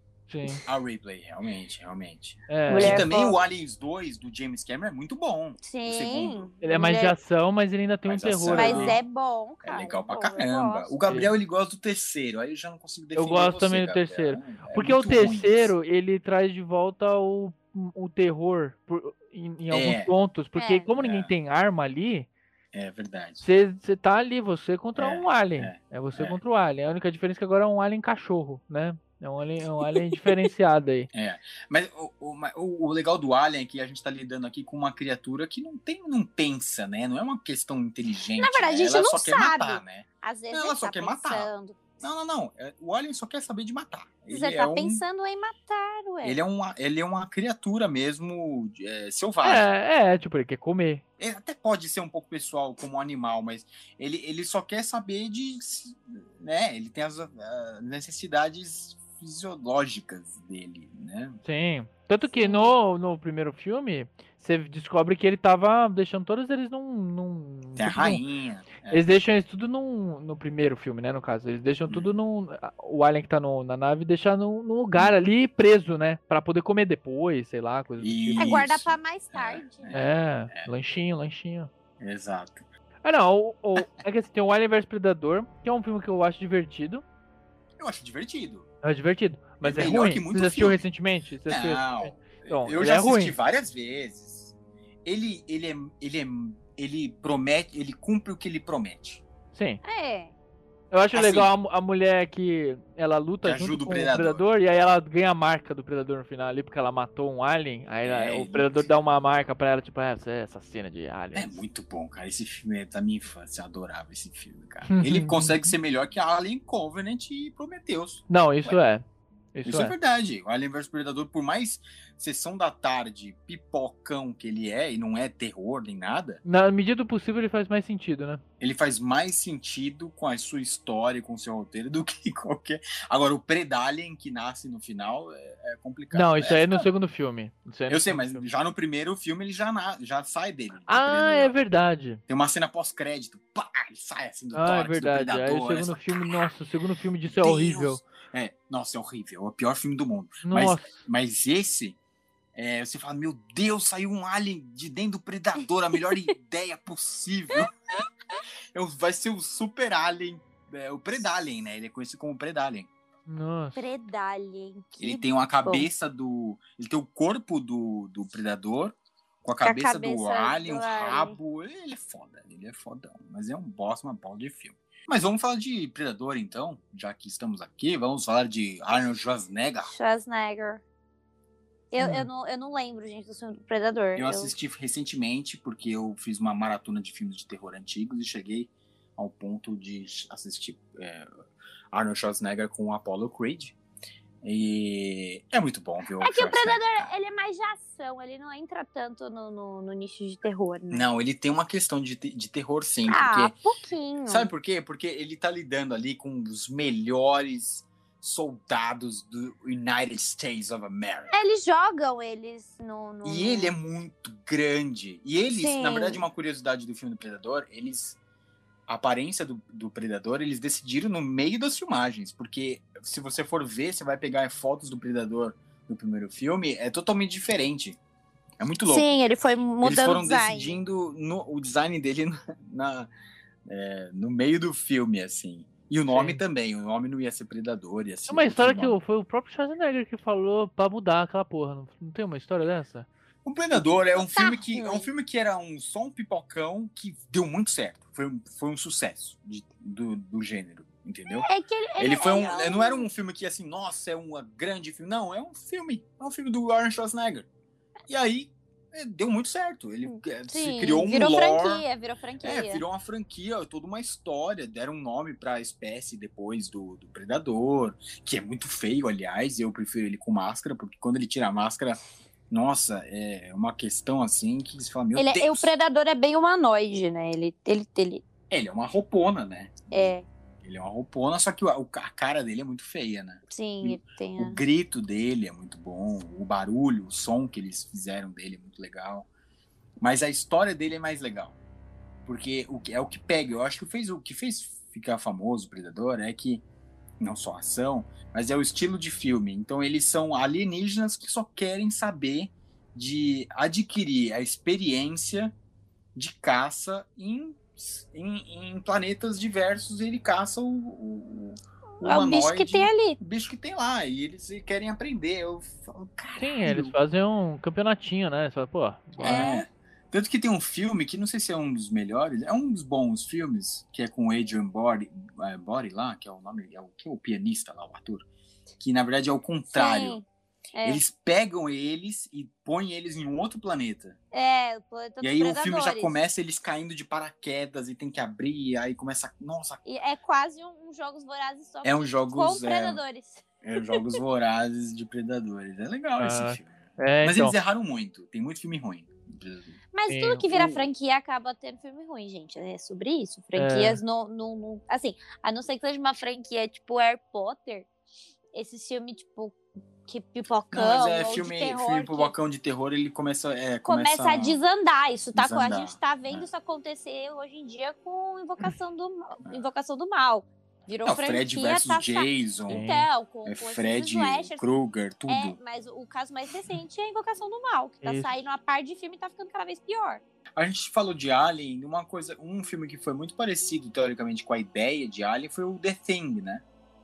Sim. A Ripley, realmente, realmente. É, Mulher e também foda. o Aliens 2 do James Cameron é muito bom. Sim. segundo. ele é mais de Mulher- ação, mas ele ainda tem um Mais terror. ação, né? Mas ali. é bom, É cara. legal pra bom, eu caramba. gosto. O Gabriel ele gosta do terceiro, aí eu já não consigo defender. gosto você, também do Gabriel. terceiro. É Porque o muito ruim. terceiro, ele traz de volta o, o terror por- em, em alguns É. pontos. Porque É. como ninguém É. tem arma ali, É verdade. você você tá ali, você contra É, um alien. é, É, você é. contra o alien. A única diferença é que agora é um alien cachorro, né? É um alien, é um alien diferenciado aí. Mas o, o, mas o- o legal do Alien é que a gente tá lidando aqui com uma criatura que não tem, não pensa, né? Não é uma questão inteligente. Na verdade, a né? gente ela não só quer sabe. matar, né? Às vezes Não, ele ela só tá quer matar. pensando. Não, não, não. É, O Alien só quer saber de matar. Ele Você é tá um- pensando em matar, ué. Ele é, uma, ele é uma criatura mesmo é, selvagem. É, é, tipo, ele quer comer. Ele até pode ser um pouco pessoal como um animal, mas ele, ele só quer saber de. se- Né? Ele tem as ah, necessidades fisiológicas dele, né? Sim. Tanto que Sim. no, no primeiro filme, você descobre que ele tava deixando todos eles num. num Tem a tipo, num- rainha. é. Eles deixam isso tudo num, no primeiro filme, né? No caso, eles deixam Hum. tudo num. a- O alien que tá no- na nave deixa num, num lugar ali preso, né? Pra poder comer depois, sei lá, coisa do tipo. É guardar um Isso. pra mais tarde. É, lanchinho, lanchinho. Exato. Ah, não, o, o- é que assim, tem o Alien vs Predador, que é um filme que eu acho divertido. Eu acho divertido. É divertido, mas é, melhor ruim. que muito Você assistiu filme. recentemente? Você assistiu Não. recentemente? Então, eu ele já é assisti ruim. várias vezes. Ele, ele, é, ele, é, ele promete, ele cumpre o que ele promete. Sim. É. Eu acho Assim, legal a mu- a, mulher que ela luta que ajuda junto o com predador. o predador e aí ela ganha a marca do predador no final ali porque ela matou um alien. Aí ela- É, o ele- predador dá uma marca pra ela, tipo, ah, você é assassina de alien. É muito bom, cara. Esse filme é da minha infância. Eu adorava esse filme, cara. Uhum. Ele consegue ser melhor que Alien Covenant e Prometheus. Não, isso é. Isso, Isso é é. verdade. O Alien vs Predador, por mais sessão da tarde, pipocão que ele é, e não é terror nem nada, Na medida do possível ele faz mais sentido, né? ele faz mais sentido com a sua história, e com o seu roteiro, do que qualquer. Agora, o Predalien que nasce no final é, é complicado. Não, isso É, aí é no segundo filme. Isso aí é no Eu sei, segundo mas filme. já no primeiro filme ele já, na- já sai dele. do Ah, é Predador. verdade. Tem uma cena pós-crédito. Pá, ele sai assim do Ah, é tórax verdade. do Aí Predador. o né? segundo filme, nossa, o segundo filme disso é Deus. horrível. É, nossa, é horrível. É o pior filme do mundo. Mas- Nossa. Mas esse, é, você fala, meu Deus, saiu um alien de dentro do Predador, a melhor ideia possível. É o- vai ser o super alien, é, o Predalien, né? Ele é conhecido como Predalien. Nossa. Predalhe. Que Ele tem uma cabeça do... Ele tem o corpo do, do Predador, com a a cabeça, do cabeça alien, do o alien. rabo. Ele é foda, ele é fodão. Mas é um boss, uma bola de filme. Mas vamos falar de Predador, então, já que estamos aqui. Vamos falar de Arnold Schwarzenegger. Schwarzenegger. Eu, Hum. eu, não, eu não lembro, gente, do filme do Predador. Eu assisti recentemente, porque eu fiz uma maratona de filmes de terror antigos e cheguei ao ponto de assistir é, Arnold Schwarzenegger com Apollo Creed. E é muito bom ver o É que o Schwarzenegger, Predador, cara. ele é mais de ação. Ele não entra tanto no, no, no nicho de terror, né? Não, ele tem uma questão de, te- de terror sim, Ah, porque... pouquinho. Sabe por quê? Porque ele tá lidando ali com os melhores soldados do United States of America. É, Eles jogam eles no... no- E ele é muito grande. E eles, na Uhum. Sim. verdade, uma curiosidade do filme do Predador, eles. A aparência do, do Predador, eles decidiram no meio das filmagens. Porque se você for ver, você vai pegar fotos do Predador do primeiro filme, é totalmente diferente. É muito louco. Sim, ele foi eles mudando foram o design. decidindo no- o design dele na, na- é, no meio do filme, assim. E o nome Sim. também, o nome não ia ser Predador, ia ser. É uma história que o. o- foi o próprio Schwarzenegger que falou pra mudar aquela porra. Não, não tem uma história dessa? O Predador é um Tá filme que é um ruim. filme que era um só um pipocão que deu muito certo. Foi um, foi um sucesso de- do, do gênero, entendeu? É que ele, ele Ele foi um, é não era um filme que assim, nossa, é um grande filme. Não, é um filme, é um filme do Arnold Schwarzenegger. E aí é, deu muito certo. Ele é, se Sim, criou um virou lore. franquia, virou franquia. É, virou uma franquia, toda uma história. Deram um nome pra espécie depois do, do Predador, que é muito feio, aliás. Eu prefiro ele com máscara, porque quando ele tira a máscara, nossa, é uma questão assim que você fala, meu Ele é- o Deus, predador é bem humanoide, né? Ele, ele, ele ele é uma roupona, né? é, Ele é uma roupona, só que o- o- a cara dele é muito feia, né? sim, Hum. ele tem. O a- grito dele é muito bom, o barulho, o som que eles fizeram dele é muito legal. Mas a história dele é mais legal. Porque o que é o que pega, eu acho que fez o que fez ficar famoso o Predador é que não só ação, mas é o estilo de filme. Então eles são alienígenas que só querem saber de adquirir a experiência de caça em, em, em planetas diversos. E ele caça o, o, o É o bicho que humanoide, tem ali. o bicho que tem lá e eles querem aprender. Eu falo, caralho. Sim, eles fazem um campeonatinho, né? Você fala, pô, vai. É. Tanto que tem um filme que não sei se é um dos melhores, é um dos bons filmes, que é com o Adrian Body, eh, Body lá, que é o nome, é o, que é o pianista lá, o ator. Que na verdade é o contrário. Sim. É, Eles pegam eles e põem eles em um outro planeta. é, o planeta e dos aí o filme já predadores. começa eles caindo de paraquedas e tem que abrir, aí começa. Nossa, E é quase um, um Jogos Vorazes só é um com jogos, é, predadores. é jogos vorazes de predadores. É legal Ah, esse filme. É, Mas então, eles erraram muito, tem muito filme ruim. de predador. Mas Sim, tudo que vira o- franquia acaba tendo filme ruim, gente. É sobre isso. Franquias não, não, não- Assim, a não ser que seja uma franquia tipo Harry Potter, esse filme, tipo, que pipocão. Não, mas é ou de filme, terror, filme pro que balcão de terror, ele começa. É, Começa a desandar isso, tá? desandar, a gente tá vendo é. isso acontecer hoje em dia com Invocação do, Mal- Invocação do Mal. Virou Não, franquia, É, Fred versus tá sa- Jason, Sim. Então, com, é com esses Fred slashers, Krueger, tudo. É, mas o caso mais recente é a Invocação do Mal, que tá Isso. saindo a par de filme e tá ficando cada vez pior. A gente falou de Alien, uma coisa, um filme que foi muito parecido, teoricamente, com a ideia de Alien foi o The Thing, né?